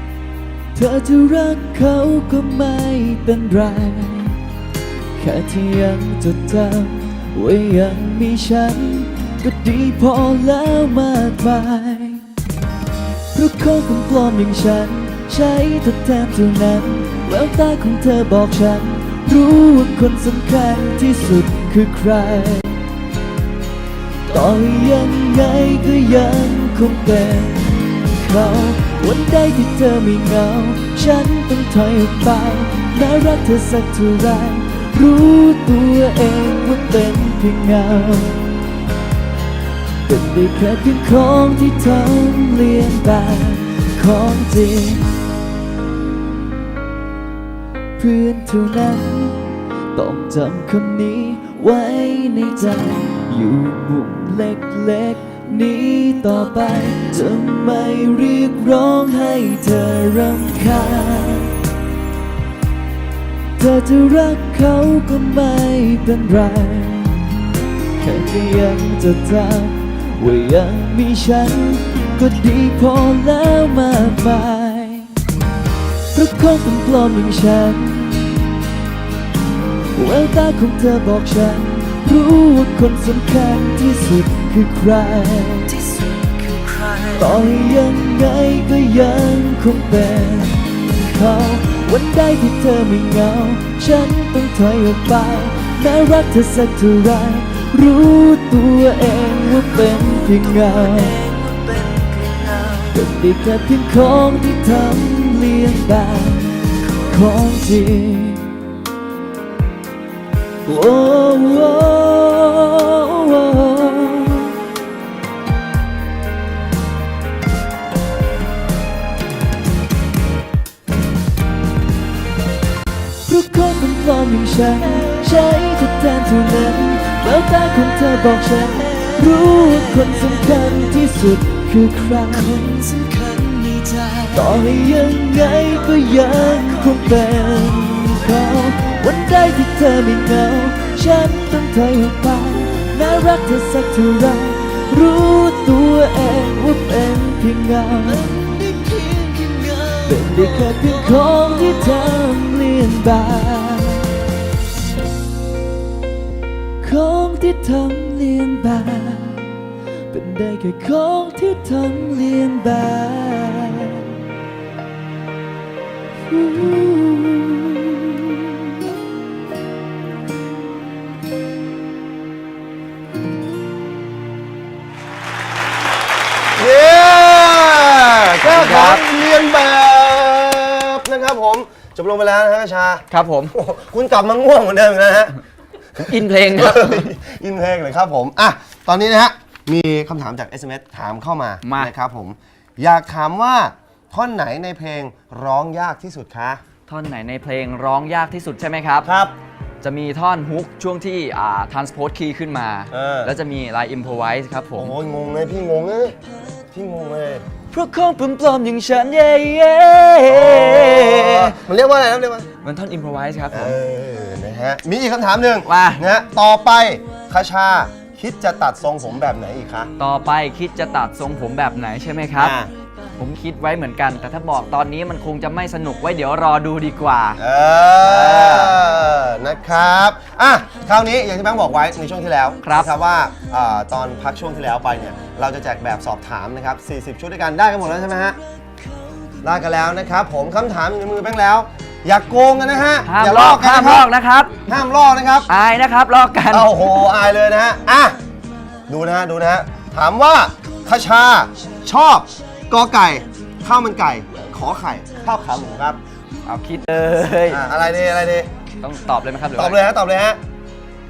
เธอจะรักเขาก็ไม่เป็นไร แค่ที่ยังจดจำว่ายังมีฉัน ก็ดีพอแล้วมากมายเพราะเขาคนปลอมอย่างฉัน ใช้ทดแทนเท่านั้น แววตาของเธอบอกฉัน รู้ว่าคนสำคัญที่สุดคือใคร ต่อยังไงก็ยังคงเป็นเขาวันใดที่เธอไม่เหงา ฉันต้องถอยออกไปแม้รักเธอสักเท่าไร รู้ตัวเองว่าเป็นเพียงเงาเป็นได้แค่เพียงของที่ทำเลียนแบบของจริงเพื่อนเท่านั้น ต้องจำคำนี้ไว้ในใจ อยู่มุมเล็กๆ นี้ต่อไปจะไม่เรียกร้องให้เธอรำคาญเธอจะรักเขาก็ไม่เป็นไร แค่จะยังจะจำว่ายังมีฉัน ก็ดีพอแล้วมากมายเพราะคนเป็นปลอมอย่างฉันแววตาของเธอบอกฉัน รู้ว่าคนสำคัญที่สุดคือใคร ที่สุดคือใคร ต่อให้ยังไงก็ยังคงเป็นเขาวันใดที่เธอไม่เหงา ฉันต้องถอยออกไปแม้รักเธอสักเท่าไรรู้ตัวเองว่าเป็นเพียงเงาเป็นได้แค่เพียงของที่ทำเลียนแบบของจริง โอ้เพราะคนเป็นอมอย่างฉันใช้ทดแทนเท่านั้นแววตาของเธอบอกฉัน รู้ว่าคนสำคัญที่สุดคือใครคนสำคัญในใจต่อให้ยังไงก็ยังคงเป็น ที่เธอไม่เหงา ฉันต้องถอยออกไปแม้รักเธอสักเท่าไรรู้ตัวเองว่าเป็นเพียงเงาเพียงแค่เงาเป็นได้แค่เพียงของที่ทำเลียนแบบของที่ทำเลียนแบบเป็นได้แค่ของที่ทำเลียนแบบ ผมจบลงไปแล้วนะฮะชาครับผม โอ้โหคุณกลับมาง่วงเหมือนเดิมอีกนะฮะ อินเพลงครับ อินเพลงเลยครับผม อะ ตอนนี้นะฮะ มีคำถามจาก SMS ถามเข้ามามานะครับผม อยากถามว่าท่อนไหนในเพลงร้องยากที่สุดคะ ท่อนไหนในเพลงร้องยากที่สุดใช่ไหมครับ ครับ จะมีท่อนฮุกช่วงที่อ่า transpose key ขึ้นมา เออ แล้วจะมีลาย improvise ครับผมโอ้ยงงเลยพี่งงเลยพี่งงเลยเพ ราะของปลอมๆอย่างฉันเย่เย่มันเรียกว่าอะไรนะเรียกว่ามันท่อน improvise ครับผเอม อนะฮะมีอีกคำถามหนึ่งว่า นะฮะต่อไปคาชาคิดจะตัดทรงผมแบบไหนอีกคะ ต่อไปคิดจะตัดทรงผมแบบไหนใช่ไหมครับ อ่า ผมคิดไว้เหมือนกัน แต่ถ้าบอกตอนนี้มันคงจะไม่สนุกไว้เดี๋ยวรอดูดีกว่า เออ นะครับ อะ คราวนี้อย่างที่แบงค์บอกไว้ในช่วงที่แล้วครับนะว่าอ่าตอนพักช่วงที่แล้วไปเนี่ย เราจะแจกแบบสอบถามนะครับ 40 ชุดด้วยกัน ได้กันหมดแล้วใช่ไหมฮะ ได้กันแล้วนะครับ ผมคำถามอยู่ในมือแบงค์แล้ว อย่ากโกงกันนะฮะ ห้ามอย่าลลออกกกันห้ามนะคลรัอบกนะครับ ห้ามลอกนะครับ อายนะครับลอกกัน โอ้โห อายเลยนะฮะ อะ ดูนะฮะ ดูนะฮะ ถามว่าคชาชอบ กอไก่ ข้าวมันไก่ ขอไข่ ข้าวขาหมูครับเอาคิดเลยอะอะไรดีอะไรดีต้องตอบเลยไหมครับหรืตอบเลยฮะตอบเลยฮะ